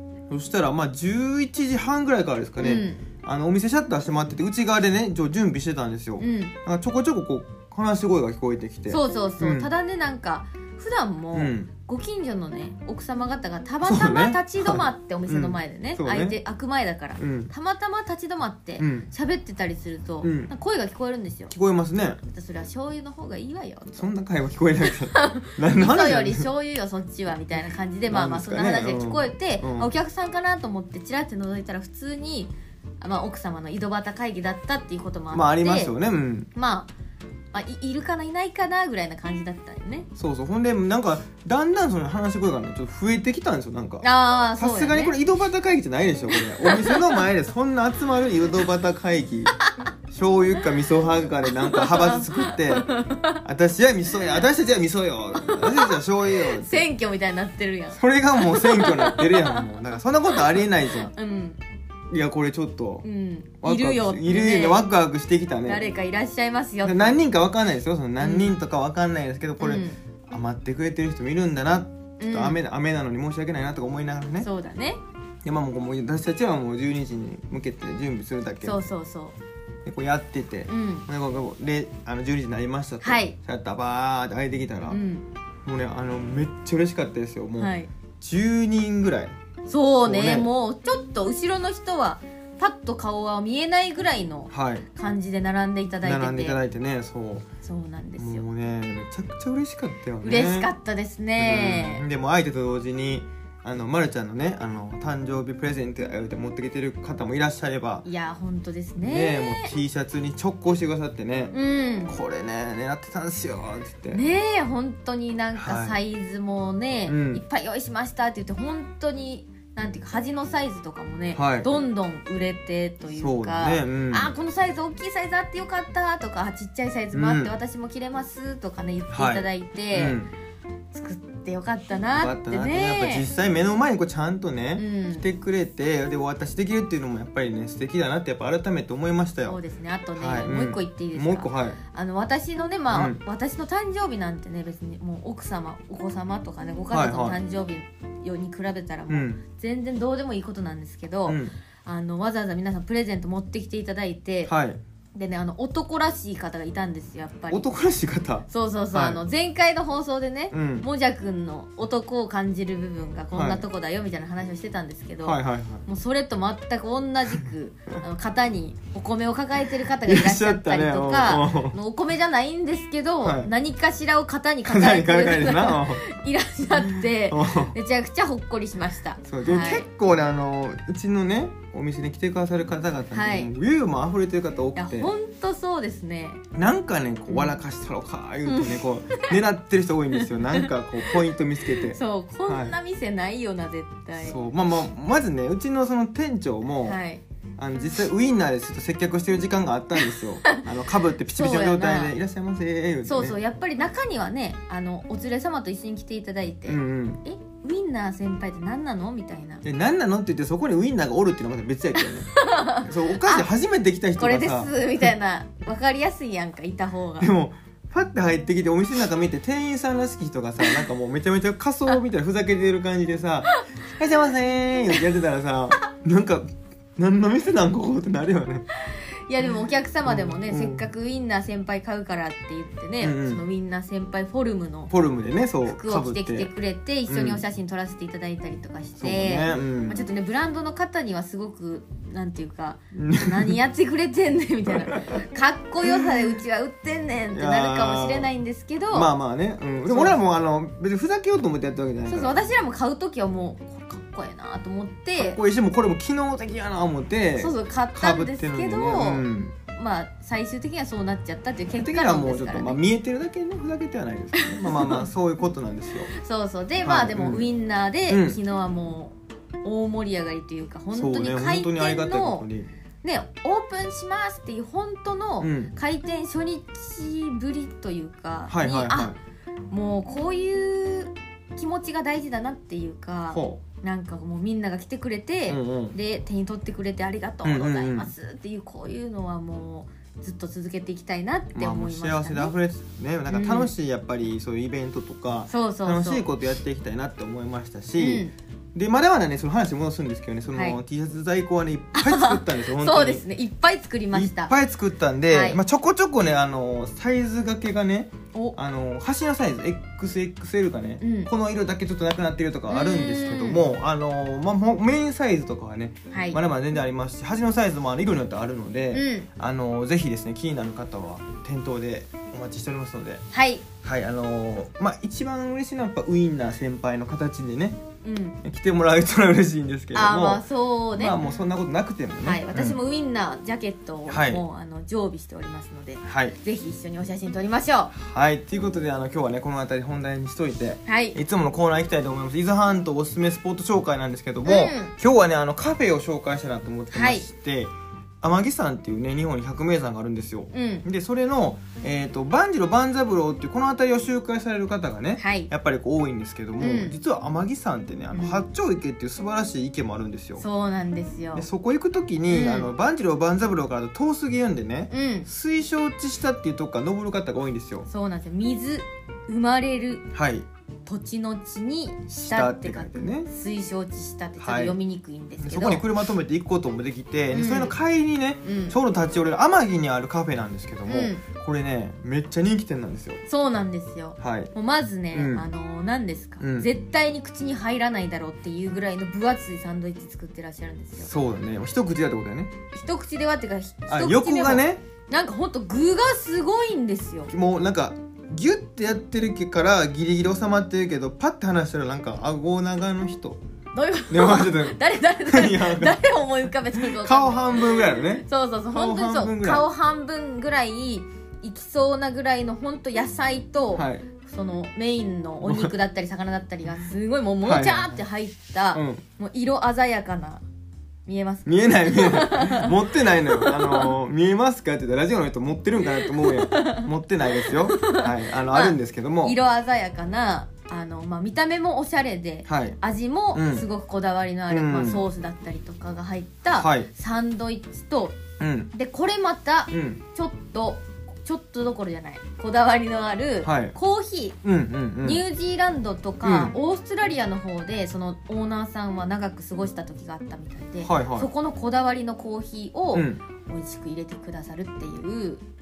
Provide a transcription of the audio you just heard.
そしたらまあ11時半ぐらいからですかね、あのお店シャッターしてもらってて内側でねじょ準備してたんですよ、うん、うんなんかちょこちょここう話し声が聞こえてきてそうそうそう、うんただねなんか普段もうんご近所のね奥様方がたまそたうねま立ち止まってお店の前でねうんそうね相手開く前だから、うんたまたま立ち止まってうん喋ってたりすると、うんなんか声が聞こえるんですよ聞こえますね「それは醤油の方がいいわよ」そんな会話聞こえないけどな味なん噌でより醤油よそっちはみたいな感じでまあまあそんななんで話すかねが聞こえて、うんうんあお客さんかなと思ってチラッて覗いたら普通に、あまあ、奥様の井戸端会議だったっていうこともあってまあありますよねうんまあまあいいるかないないかなぐらいな感じだったよねそうそうほんでなんかだんだんその話し声がねちょっと増えてきたんですよなんかああそさうやねすがにこれ井戸端会議じゃないでしょこれお店の前でそんな集まる井戸端会 議醤油か味噌派かでなんか派閥作って私は味噌や私たちは味噌よ私たちは醤油よって選挙みたいになってるやんそれがもう選挙になってるやんもうなんかそんなことありえないじゃんうんいやこれちょっとうんワいクワクるよって、ね、いるよねワクワクしてきたね誰かいらっしゃいますよって何人かわかんないですよその何人とかわかんないですけど、これ、うんあ待ってくれてる人もいるんだなちょっと雨,、う雨なのに申し訳ないなとか思いながらねそうだねで、まあ、もうもう私たちはもう12時に向けて準備するだけそうそうそでこうやってて、ううんでこうこうであの12時になりましたと、はいシャッターバーって開いてきたら、うんもうねあのめっちゃ嬉しかったですよもうはい10人ぐらい、そうねそうねもうちょっと後ろの人はパッと顔は見えないぐらいのはい、感じで並んでいただいてて並んでいただいてねそうそうなんですよ、もうねめちゃくちゃ嬉しかったよね嬉しかったですうねん、でも相手と同時にあの、ま、るちゃんのねあの誕生日プレゼントや言うて持ってきてる方もいらっしゃれば、いや本当ですねねもう T シャツに直行してくださってね、うんこれね狙ってたんですよって言って、ねえ本当になんはかいサイズもね、うんいっぱい用意しましたって言って本当になんていうか端のサイズとかもね、はいどんどん売れてといそううかだねうんあこのサイズ大きいサイズあってよかったとかあちっちゃいサイズもあって、うん私も着れますとかね言っていただいて、うん、作ってよかったよなかっったてなってねやっぱ実ね際目の前にこうちゃんとうね、ん来てくれてでお渡しできるっていうのもやっぱりね素敵だなってやっぱ改めて思いましたそうよですねあとね、はいもう一個言っていいですかもう一個はいあの私のねまあ、うん私の誕生日なんてね別にもう奥様お子様とかねご家族のはい誕生日よに比べたらもううん全然どうでもいいことなんですけど、うんあのわざわざ皆さんプレゼント持ってきていただいて、はいでねあの男らしい方がいたんですよやっぱり男らしい方そうそうそう、はいあの前回の放送でね、うんもじゃくんの男を感じる部分がこんなとこだよみたいな話をしてたんですけど、はいはいはいもうそれと全く同 じくあの肩にお米を抱えてる方がいらっしゃったりといらっしゃかったねうんうんあのお米じゃないんですけど、はい何かしらを肩にか 抱なりえて考るえる方がな いらっしゃって うんめちゃくちゃほっこりしました。そうでもはい結構ね、あのうちのねお店に来てくださる方々に、はいユーモア溢れてる方多いやくて本当そうですね。なんかねこう笑かしたろか言うとね、 こう狙ってる人多いんですよなんかこうポイント見つけてそうこんな店ないよな、絶対。そうまあまあまずねうちのその店長も、はい。あの実際ウインナーでちょっと接客してる時間があったんですよあのかぶってピチピチの状そうや態なで「いらっしゃいませ」言うて、ね、そうそううやっぱり中にはねあのお連れ様と一緒に来ていただいて、んうんえウインナー先輩って何なのみたいな。で何なのって言ってそこにウインナーがおるっていうのはまた別やけどねそうお菓子初めて来た人これがでさすみたいな分かりやすいやんかいた方がで。もパッて入ってきてお店の中見て店員さんらしき人がさなんかもうめちゃめちゃ仮装みたいなふざけてる感じでさ「いらっしゃいませー」ってやってたらさなんか何の店なんここってなるよねいやでもお客様でもね、うんせっかくウインナー先輩買うからって言ってね、うんうんそのウインナー先輩フォルムのフォルムでねそう服を着てきて被くれて一緒にお写真撮らせていただいたりとかしそうて、ね、うんまあ、ちょっとねブランドの方にはすごくなんていうかうん何やってくれてんねんみたい なかっこよさでうちは売ってんねんってなるかもしれないんですけど、まあまあね、うん、でも俺らもあの別にふざけようと思ってやったわけじゃないそかうらそう私らも買う時はもうこれかっこええなと思っかてっこいいしもうこれも機能的やな思ってそうそう買っかたぶんっですてるんでけねど、うんまあ最終的にはそうなっちゃったっていう基本結的果には論もでうちすょっかと、らまあ、ね。見えてるだけねふざけてはないですけど ねまあまあまあそういうことなんですよそうそうでいまあでもうんウインナーでうん昨日はもう大盛り上がりというか本当にそうね開本当にありが店たいことのにねオープンしますっていう本当のうん開店初日ぶりというかはいはいにあはもうこういう気持ちが大事だなっていいうかほなんかもうみんなが来てくれう、て、うんうん、で手に取ってくれてありがとうございますっていうこういうのはもうずっと続けていきたいなってまあも思ういまし幸たせね。で溢れてねなんか楽しいやっぱりそういうイベントとか、そうそうそう楽しいことやっていきたいなって思いましたうし、んでまだまだねその話戻すんですけどねその、はい T シャツ在庫はねいっぱい作ったん ですよ本当にそうですねいっぱい作りまいしったぱい作ったんで、はいまあ、ちょこちょこねあのサイズ掛けがねおあの端のサイズ XXL がね、うんこの色だけちょっとなくなってるとかあるんですけどもあの、まあ、もうメインサイズとかはねはい、まだまだ全然ありますし端のサイズもあの色によってあるので、うんあのぜひですね気になる方は店頭でお待ちしておりますので、はいはいあのまあ、一番嬉しいのはやっぱウインナー先輩の形でねうん来てもらえたら嬉しいんですけどもあーまあそうね、まあもうそんなことなくてもね、はい私うもウインナージャケットをもう、はいあの常備しておりますのでんはいぜひ一緒にお写真撮りましょはいということであの今日はねこの辺り本題にしといてうはいいつものコーナー行きたいと思います伊豆半島おすすめスポット紹介なんですけども、うん今日はねあのカフェを紹介したいなと思ってまして、天城山っていうね日本に百名山があるんですようんでそれの、えー、と万次郎万三郎っていうこの辺りを周回される方がね、はいやっぱりこう多いんですけども、うん実は天城山ってねあのうん八丁池っていう素晴らしい池もあるんですよ、そうなんですよでそこ行く時に、うんあの万次郎万三郎から遠すぎるんでね、うん水晶地下っていうとこから登る方が多いんですよそうなんですよ水生まれるはい土地の地に下下っってて書書いてくね水晶地下ってちょっとはい読みにくいんですでけそど、こに車止めて行くこともできて、でうんそれの帰りにねうんちょうど立ち寄れる天城にあるカフェなんですけども、うんこれねめっちゃ人気店なんですよそうなんですよはいもうまずね、うんあの何ですか、うん絶対に口に入らないだろうっていうぐらいの分厚いサンドイッチ作ってらっしゃるんですよそうだね一口だってことだよね一口ではっていうかひあ一口横目もがねなんかほんと具がすごいんですよもうなんかギュッてやってるからギリギリ収まってるけどパッて話したらなんか顎長の人どういうこと でもちょっと誰誰誰いや誰を思い浮かべてるか分かん顔ない半分ぐらいのねそうそうそう顔本当半分ぐにそうらい顔半分ぐらいいきそうなぐらいの本当野菜と、はい、そのメインのお肉だったり魚だったりがすごいもうもちゃーって入った、うん、もう色鮮やかな見えます見えない見えない持ってないのよあのー見えますかって言ったらラジオの人持ってるんかなと思うやん持ってないですよはいあの、まああ、るんですけども色鮮やかなあの、まあ、見た目もおしゃれではい味もうんすごくこだわりのある、うんまあ、ソースだったりとかが入ったはいサンドイッチとうんでこれまたうんちょっとちょっとどころじゃないこだわりのあるはいコーヒうんうんうーんニュージーランドとか、うオーストラリアの方でそのオーナーさんは長く過ごした時があったみたいで、はいはいそこのこだわりのコーヒーをうん、美味しく入れてくださるっていう、